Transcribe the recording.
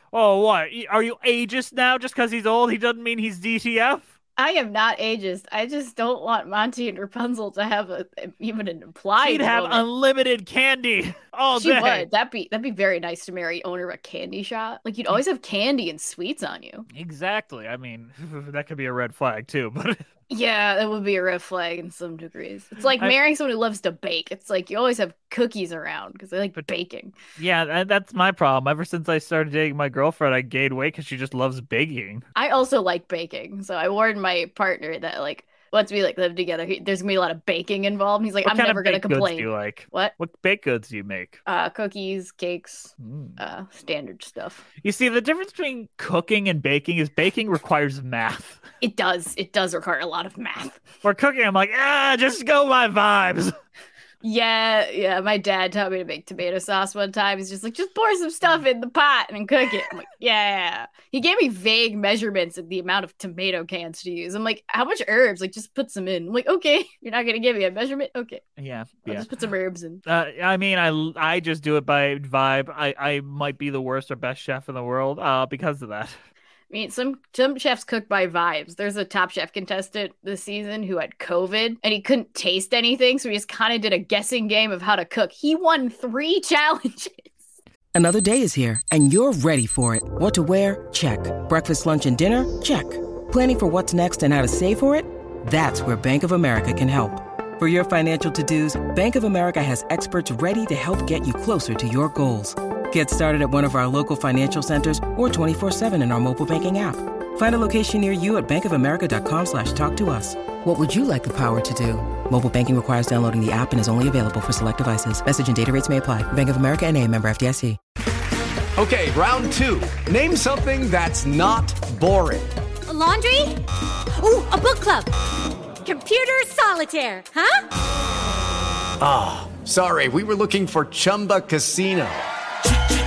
Oh, what? Are you ageist now? Just because he's old, he doesn't mean he's DTF? I am not ageist. I just don't want Monty and Rapunzel to have a, even an implied. She'd have moment. unlimited candy all she day. would. That'd be that'd be very nice to marry owner of a candy shop. Like you'd always have candy and sweets on you. Exactly. I mean, that could be a red flag too. But Yeah, that would be a red flag in some degrees. It's like I- marrying someone who loves to bake. It's like you always have cookies around because they like baking. yeah, that, that's my problem. Ever since I started dating my girlfriend, I gained weight because she just loves baking. I also like baking, so I warned my partner that like once we like live together, he, there's gonna be a lot of baking involved. And he's like, what I'm kind never of gonna baked goods do you complain. like? What? What baked goods do you make? Uh, cookies, cakes, Mm. uh, standard stuff. You see, the difference between cooking and baking is baking requires math. It does. It does require a lot of math. We're cooking. I'm like, ah, just go my vibes. Yeah, yeah. My dad taught me to make tomato sauce one time. He's just like, just pour some stuff in the pot and cook it. I'm like, yeah. He gave me vague measurements of the amount of tomato cans to use. I'm like, how much herbs? Like, just put some in. I'm like, okay, you're not gonna give me a measurement. Okay, Yeah, I'll yeah. just put some herbs in. Uh, I mean, I I just do it by vibe. I I might be the worst or best chef in the world uh, because of that. I mean, some some chefs cook by vibes. There's a Top Chef contestant this season who had COVID and he couldn't taste anything, so he just kind of did a guessing game of how to cook. He won three challenges. Another day is here, and you're ready for it. What to wear? Check. Breakfast, lunch, and dinner? Check. Planning for what's next and how to save for it? That's where Bank of America can help. For your financial to dos, Bank of America has experts ready to help get you closer to your goals. Get started at one of our local financial centers or 24-7 in our mobile banking app. Find a location near you at bankofamerica.com slash talk to us. What would you like the power to do? Mobile banking requires downloading the app and is only available for select devices. Message and data rates may apply. Bank of America and a member FDIC. Okay, round two. Name something that's not boring. laundry? Ooh, a book club. Computer solitaire, huh? Sorry, we were looking for Chumba Casino.